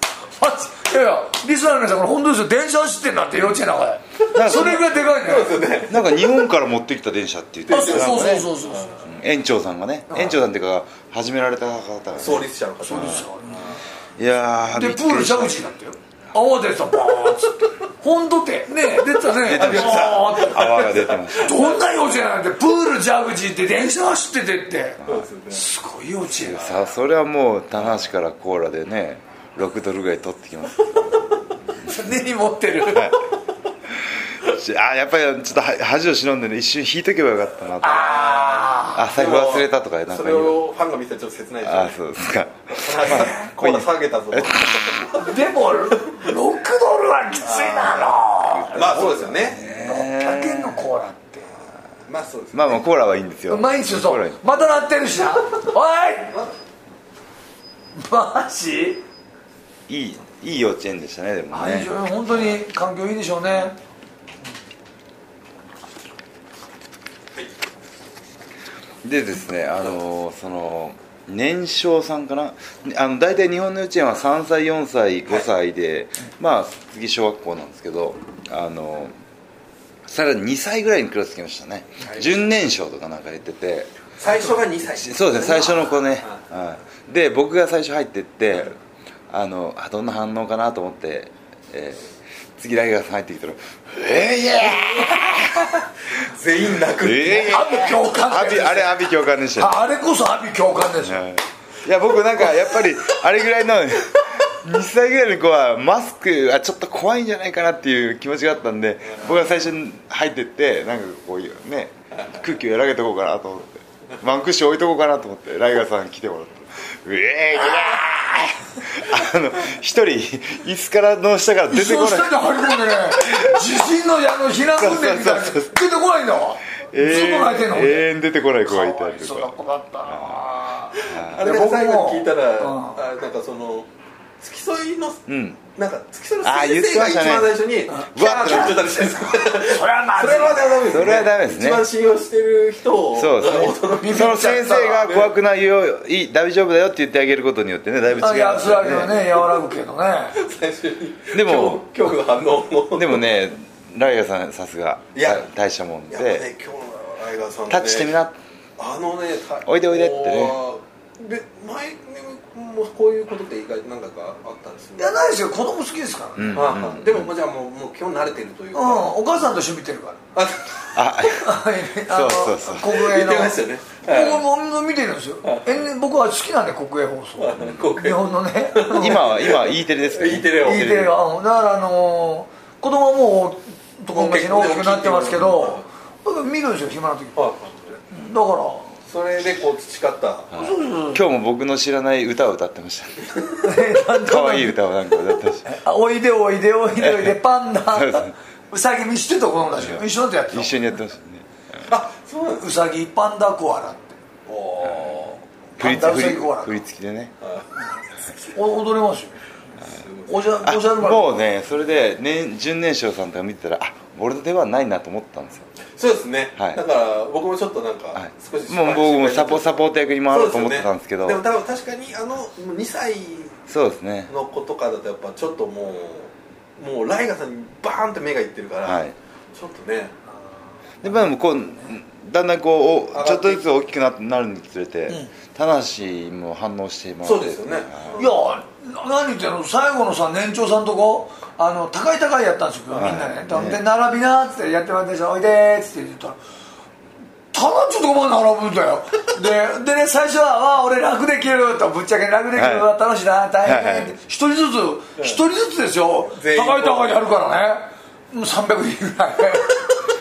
あいやいやリスナーの皆さんこれ本当ですよ電車走ってんだって幼稚園の中でそれぐらいでかいねなんか日本から持ってきた電車って言ってあそうなんそうかそうねそうそうそううん園長さんがね園長さんっていうか始められた方がね創立者の方そうですよいやーでびっプくールりした蛇口だったよ泡出てたバーッつって本当ってね出てたね出てました泡が出てましどんな幼稚園なんてプール蛇口って電車走っててってそうですすごい幼稚園だたさあそれはもう棚橋からコーラでね6ドルぐらい取ってきます根に持ってるしあーやっぱりちょっとは恥を忍んでね一瞬引いとけばよかったなとああ財よ布忘ねれたとかなんかそ言れうをファンが見たらちょっと切ないですよあねーそうですかコーラ下げたぞあでも6ドルはきついなまあそうですよねの100円のコーラってまあそうですまあまあコーラはいいんですよ毎日コそーラうまた鳴ってるしなおいマジいいいい幼稚園でしたねでも愛ね情本当に環境いいでしょうねでですねあのーその年少さんかなあの大体日本の幼稚園は3歳4歳5歳で、まあ次小学校なんですけどあのーさらに2歳ぐらいにクラス来ましたね、準年少とかなんか言ってて最初が2歳そうですね最初の子ね、うんで僕が最初入ってってあのあどんな反応かなと思って、えー次大学さん入ってきたら「えいや全員泣くーえいや阿鼻共ー感アビあれ阿鼻教官でしたねああれこそ阿鼻共感ですよはいいや僕なんかやっぱりあれぐらいの2歳ぐらいの子はマスクあちょっと怖いんじゃないかなっていう気持ちがあったんで僕が最初に入ってってなんかこういうね空気をやらげとこうかなと思ってワンクッション置いとこうかなと思ってライガーさん来てもらって「うえーい!」あの一人椅子からの下から出てそこうない下に入り込んでね地震のあの避難訓練みたいなそうそうそう出てこないんだわずっと泣いてんの永遠出てこない子がいかたわりいとそうなか子だったなあれ僕も最後に聞いたらうんあなんかその付き添いの、うんなんか付き添いのあー言先って生がま一したね番最初にキャーキャーって言ったりしてるんですよそれはまそずれいはダメですねそれはダメですね一番信用してる人をそうですね驚きビビっちそゃのった先生が怖くないよいい大丈夫だよって言ってあげることによってねだいぶ違いあいやまつすらよぎはねね和らぐけどね最初にでも恐怖恐怖の反応もでもねライアさんさすがいや大したもんやっぱねで今日のライガーさんねタッチしてみなあのねたおいでおいでってねで前にもこういうことって意外と何回かあったんですいねやないですよ子供好きですからね、うんはいはいでももうじゃあもうもう基本慣れてるといううか、んあお母さんと一緒に見てる からああのそうそうそう国営言っのてましたよね僕も僕も見てるんですよ、え僕は好きなんで国営放送国営日本のね 今は今は E テレですけど E テレをいい手がうんだからあのー子供はもう男昔に大きくなってますけど見るんですよ暇な時だかはいらそそれでこう培ったうそう今日も僕の知らない歌を歌ってましそうた可愛い歌をなんか歌ってました あおいでおいでおいでおいでパンダそうそうウサギ見してと子供たちが一緒になって一やって緒にやってましたねあそうなんですウサギパンダコアラっておお振パりンダウ付サきギコアラ振り付きでねお踊れますよおじゃあおじゃる丸もうねそれで年準年少さんとか見てたらあ俺ではないなと思ったんですよそうですね、はいだから僕もちょっとなんかはい少しもう僕もサポサポポート役に回ろうと思ってたんですけどでも多分確かにあの2歳そうですねの子とかだとやっぱちょっともうもうライガーさんにバーンって目がいってるから、はいちょっとねでまあでもこうだんだんこうがっおてちょっとずつ大きくななるにつれてうん棚橋も反応してもらってそうですよね、いや何言ってんの最後のさ年長さんとこあの高い高いやったんですよ、はいみんなねねで並びなーっつってやってもらってじゃあおいでーっつって言ったら「ただちょっとまで並ぶんだ よ」ででね最初は「わあ俺楽できる」と「ぶっちゃけ楽できる」はい楽しいな大はいは変」いって一人ずつ一人ずつですよ全員高い高いやるからねもう300 人ぐらい